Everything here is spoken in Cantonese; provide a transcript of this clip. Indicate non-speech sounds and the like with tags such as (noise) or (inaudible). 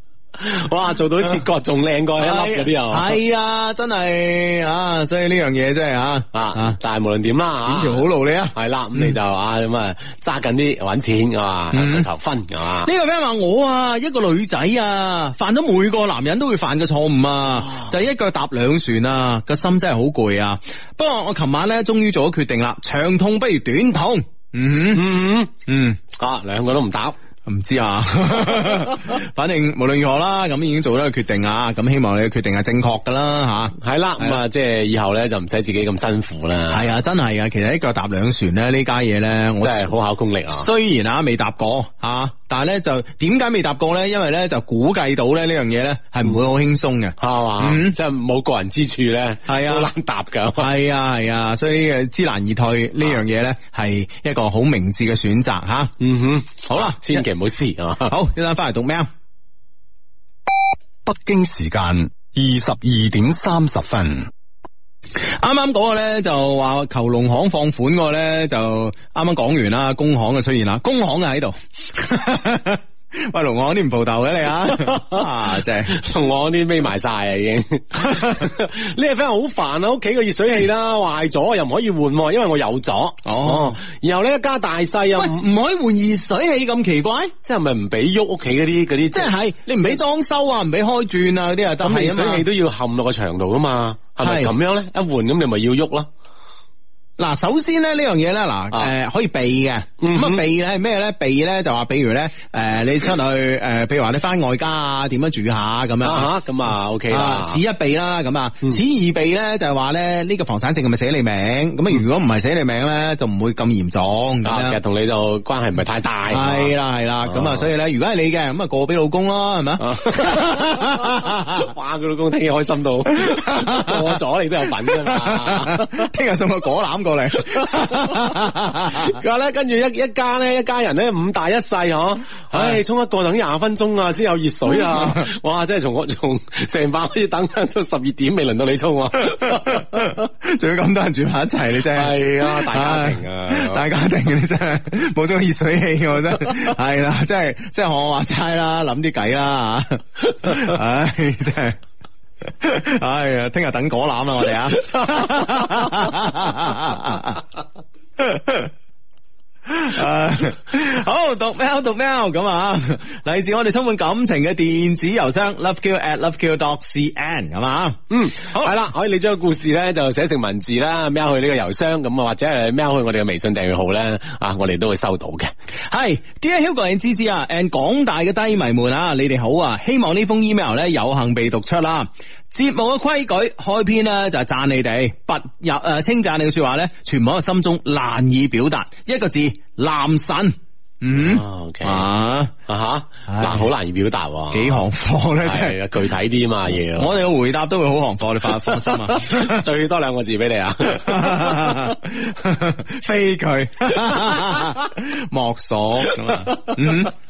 哇做到切割仲靚過一粒嗰啲啊，系啊，真係啊，所以呢樣嘢真係啊啊，但係無論點啦點啊條好路你啊！系啦，咁你就啊咁啊揸緊啲揾錢啊，向佢嗯求婚係嘛 (laughs) 呢。個 friend 話我啊，一個女仔啊，犯咗每個男人都會犯嘅錯誤啊，就係一腳踏兩船啊，個心真係好攰啊。不過我琴晚咧，終於做咗決定啦，長痛不如短痛。嗯嗯，嗯，啊，兩個都唔答，唔知啊， (laughs) 反正無論如何啦，咁已經做咗個決定啊，咁希望你嘅決定係正確噶啦吓。係啦，咁啊，即係以後咧就唔使自己咁辛苦啦，系啊，真係噶，其實一腳踏兩船咧，呢家嘢咧，我真係好考功力啊！雖然啊未搭過啊，但係咧就點解未搭過咧？因為咧就估計到咧呢樣嘢咧係唔會好輕鬆嘅。係嘛，嗯即係冇個人之處咧，係啊好難 (laughs) 答噶。係啊係啊，所以呢個知難而退呢樣嘢咧係一個好明智嘅選擇吓。嗯哼，好啦嗯千祈唔好試啊！好，一陣翻嚟讀咩啊？北京時間二十二點三十分，啱啱嗰個咧就話求農行放款嗰個咧就啱啱講完啦，工行嘅出現啦，工行嘅喺度。 (laughs) 喂，農行啲唔蒲頭嘅你 (laughs) 啊，啊真係。同我啲眯埋晒 (laughs) 啊，已經呢個 friend 好煩啊！屋企個熱水器啦壞咗，又唔可以換喎，因為我有咗。哦，然後咧一家大細啊，喂，唔唔可以換熱水器咁奇怪？即係咪唔俾喐屋企嗰啲嗰啲，即係你唔俾裝修啊，唔俾開轉啊嗰啲啊，得咁熱係水器啊都要冚落個牆度噶嘛？係係咪咁樣咧？一換咁你咪要喐咯。嘛。嗱，首先咧呢樣嘢咧，嗱，啊誒可以避嘅，嗯咁啊哼避咧係咩咧？避咧就話，譬如咧，誒你出去誒，譬如話你翻外家啊，點樣住下咁樣啊。啊吓，咁啊 OK 啊啦，，此一避啦，咁啊，嗯此二避咧就係話咧呢個房產證係咪寫你名？嗯咁啊，如果唔係寫你名咧，就唔會咁嚴重咁啊，其實樣。同你就關係唔係太大，係啦係啦，咁啊，啊所以咧，如果係你嘅，咁啊過俾老公咯，係咪啊。 (laughs) 哇！佢老公聽日開心到過咗，你都有份噶 (laughs) 嘛？聽日送個果籃過嚟。佢話咧，跟住一一家咧，一家人咧，五大一細嗬，唉，沖一個等廿分鐘啊，先有熱水 (laughs) 啊！哇，真係從我從成晚可以等等到十二點，未輪到你沖 (laughs) 啊！仲要咁多人住埋一齊，你真係係啊大家庭啊唉 (laughs) 大家庭你真 (laughs) 係冇咗熱水器，我真係 (laughs) 係啦，真係真係我話齋啦，諗啲計啦吓，唉真係。哎呀，聽日等果籃啦，我哋啊！誒好讀 mail 讀 mail 咁啊，嚟自我哋充滿感情嘅電子郵箱 loveq at loveq dot cn 咁啊，嗯，好系啦，可以你將個故事咧就寫成文字啦，喵去呢個郵箱咁啊，或者係喵去我哋嘅微信訂閱號咧，啊，我哋都會收到嘅。係 Dear Hugo and 芝芝啊，and 廣大嘅低迷們啊，你哋好啊！希望呢封 email 咧有幸被讀出啦。節目嘅規矩開篇呢就係讚你哋，拔入呃誒稱讚你嘅説話咧，全部喺我心中難以表達，一個字濫神。嗯啊，OK 啊，啊吓，唉嗱，好難以表達喎，幾行貨咧，真係係。啊，具體啲嘛要，我哋嘅回答都會好行貨，你放放心 (laughs) 啊。 (laughs) 最多兩個字俾你 (laughs) 啊，飛 (laughs) 佢， (laughs) 莫所咁啊。嗯，